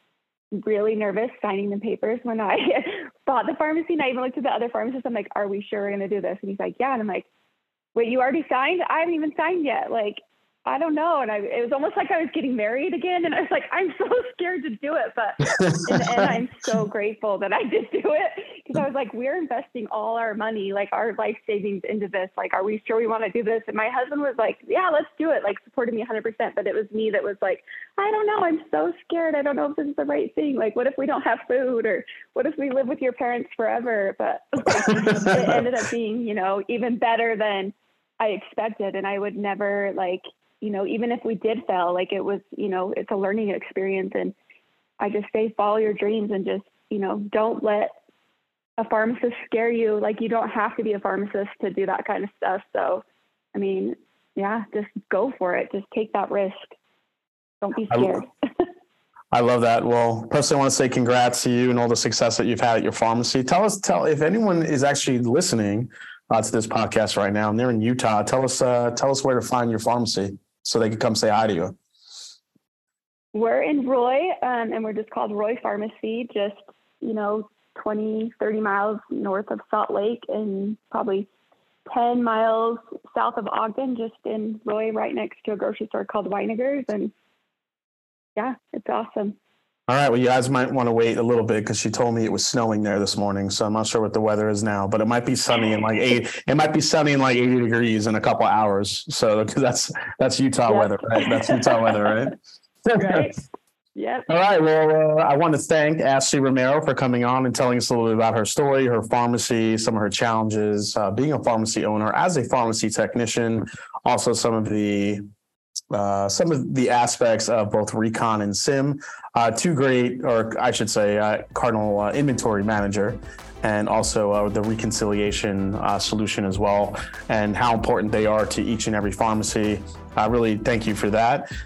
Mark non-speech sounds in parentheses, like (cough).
really nervous signing the papers when I (laughs) bought the pharmacy. And I even looked at the other pharmacist. I'm like, are we sure we're going to do this? And he's like, yeah. And I'm like, wait, you already signed? I haven't even signed yet. Like, I don't know. And I, it was almost like I was getting married again. And I was like, I'm so (laughs) scared to do it. But in the end, I'm so (laughs) grateful that I did do it because I was like, we're investing all our money, like our life savings into this. Like, are we sure we want to do this? And my husband was like, yeah, let's do it. Like, supported me 100%. But it was me that was like, I don't know. I'm so scared. I don't know if this is the right thing. Like, what if we don't have food? Or what if we live with your parents forever? But (laughs) it ended up being, you know, even better than I expected. And I would never, like, you know, even if we did fail, like it was, you know, it's a learning experience. And I just say follow your dreams and just, you know, don't let a pharmacist scare you. Like you don't have to be a pharmacist to do that kind of stuff. So, I mean, yeah, just go for it. Just take that risk. Don't be scared. I love that. Well, personally, I want to say congrats to you and all the success that you've had at your pharmacy. Tell us, tell if anyone is actually listening uh, to this podcast right now and they're in Utah. Tell us, uh, tell us where to find your pharmacy so they could come say hi to you? We're in Roy, um, and we're just called Roy Pharmacy, just, you know, 20, 30 miles north of Salt Lake and probably 10 miles south of Ogden, just in Roy, right next to a grocery store called Winegar's. And yeah, it's awesome. All right. Well, you guys might want to wait a little bit because she told me it was snowing there this morning. So I'm not sure what the weather is now, but it might be sunny in like eight. It might be sunny in like 80 degrees in a couple hours. So (laughs) that's that's Utah yep. weather, right? That's Utah weather, right? (laughs) right. Yep. All right. Well, uh, I want to thank Ashley Romero for coming on and telling us a little bit about her story, her pharmacy, some of her challenges, uh, being a pharmacy owner, as a pharmacy technician, also some of the uh, some of the aspects of both recon and sim. Uh, two great, or I should say, uh, Cardinal uh, inventory manager, and also uh, the reconciliation uh, solution as well, and how important they are to each and every pharmacy. I really thank you for that.